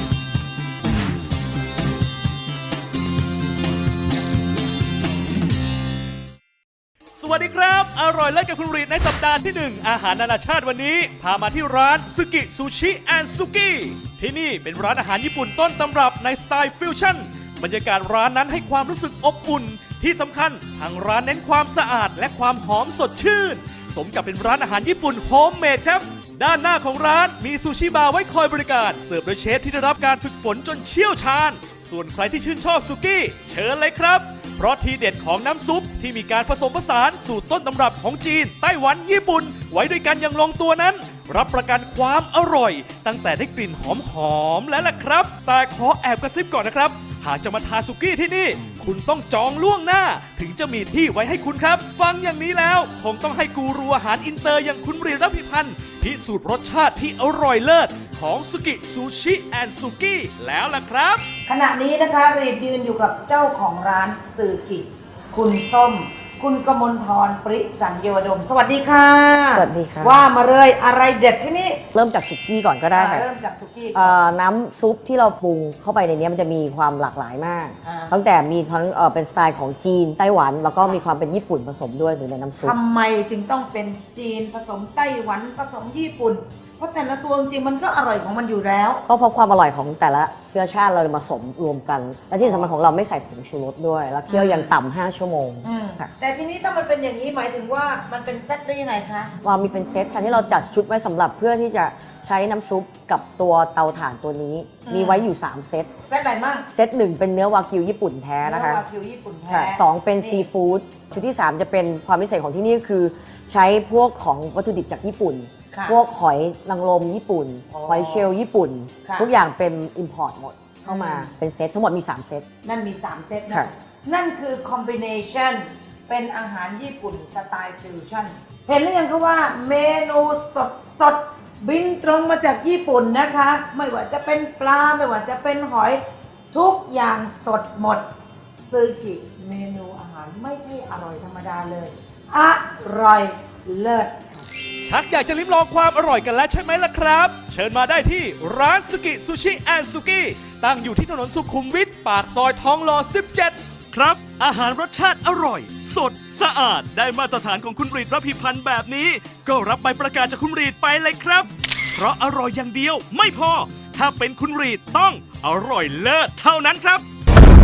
ดีครับ อร่อยเลิศกับคุณรีดในสัปดาห์ที่ 1 อาหารนานาชาติวันนี้ พามาที่ร้านซึกิซูชิแอนซุกิที่นี่เป็นร้านอาหารญี่ปุ่นต้นตำรับในสไตล์ฟิวชั่น บรรยากาศร้านนั้นให้ความรู้สึกอบอุ่น ที่สำคัญทางร้านเน้นความสะอาดและความหอมสดชื่น สมกับเป็นร้านอาหารญี่ปุ่นโฮมเมดครับ ด้านหน้าของร้านมีซูชิบาร์ไว้คอยบริการ เสิร์ฟโดยเชฟที่ได้รับการฝึกฝนจนเชี่ยวชาญ ส่วนใครที่ชื่นชอบสุกี้เชิญเลยครับ เพราะทีเด็ดของน้ำซุปที่มีการผสมผสานสูตรต้นตำรับของจีน ไต้หวันญี่ปุ่น ไว้ด้วยกันอย่างลงตัวนั้น รับประกันความอร่อย ตั้งแต่ได้กลิ่นหอมๆแล้วล่ะครับ แต่ขอแอบกระซิบก่อนนะครับ หากจะมาทานสุกี้ที่นี่ คุณต้องจองล่วงหน้า ถึงจะมีที่ไว้ให้คุณครับ ฟังอย่างนี้แล้ว คงต้องให้กูรูอาหารอินเตอร์อย่างคุณรีรับพิพันธ์พิสูจน์รสชาติที่อร่อยเลิศของสุกิซูชิแอนสุกี้แล้วล่ะครับ ขณะนี้นะคะรีบยืนอยู่กับเจ้าของร้านสือกิ คุณส้ม คุณกมลทรปริสัญโยดม สวัสดีค่ะ สวัสดีค่ะ ว่ามาเลยอะไรเด็ดที่นี่เริ่มจากสุกี้ก่อนก็ได้ค่ะ เริ่มจากสุกี้ก่เอ่อนอน้ำซุปที่เราปรุงเข้าไปในนี้มันจะมีความหลากหลายมาก อ่า ตั้งแต่มีทั้งเอ่อเป็นสไตล์ของจีนไต้หวัน แล้วก็มีความเป็นญี่ปุ่นผสมด้วยอยู่ในน้ำซุป ทำไมจึงต้องเป็นจีนผสมไต้หวันผสมญี่ปุ่น เพราะแต่ละตัวจริงๆมันก็อร่อยของมันอยู่แล้ว ก็เพราะความอร่อยของแต่ละเชื้อชาติเรามาผสมรวมกัน และที่สำคัญของเราไม่ใส่ผงชูรสด้วย แล้วเคี่ยวยังต่ำ5ชั่วโมงอืมค่ะแต่ทีนี้ถ้ามันเป็นอย่างนี้หมายถึงว่ามันเป็นเซตได้ยังไงคะ ว่ามีเป็นเซตค่ะที่เราจัดชุดไว้สำหรับเพื่อที่จะใช้น้ำซุปกับตัวเตาถ่านตัวนี้ อืม มีไว้อยู่ 3 เซต เซตอะไรมั่งเซตหนึ่งเป็นเนื้อวากิวญี่ปุ่นแท้นะคะ เนื้อวาคิวญี่ปุ่นแท้ค่ะสองเป็นซีฟู้ดชุดที่ 3 จะเป็นความพิเศษของที่นี่ก็คือ ใช้พวกของวัตถุดิบจากญี่ปุ่นค่ะ พวกหอยนางรมญี่ปุ่นอ๋อหอยเชลล์ญี่ปุ่นค่ะทุกอย่างเป็น Import หมดเข้ามาอืมเป็นเซตทั้งหมดมี 3 เซต นั่นมี 3 เซตนะค่ะนั่นคือคอมบิเนชันเป็นอาหารญี่ปุ่นสไตล์ฟิวชั่นเห็นหรือยังคะว่าเมนูสดสดบินตรงมาจากญี่ปุ่นนะคะ ไม่ว่าจะเป็นปลาไม่ว่าจะเป็นหอยทุกอย่างสดหมดซึกิเมนูอาหารไม่ใช่อร่อยธรรมดาเลย อร่อยเลิศ ชักอยากจะลิ้มลองความอร่อยกันแล้วใช่ไหมล่ะครับ เชิญมาได้ที่ร้านสุกิซูชิแอนสุกิตั้งอยู่ที่ถนนสุขุมวิทปากซอยทองหล่อ 17 ครับ อาหารรสชาติอร่อย สดสะอาดได้มาตรฐานของคุณรีดรับพิพันธ์แบบนี้ ก็รับใบประกาศจากคุณรีดไปเลยครับ เพราะอร่อยอย่างเดียวไม่พอ ถ้าเป็นคุณรีดต้องอร่อยเลิศเท่านั้นครับ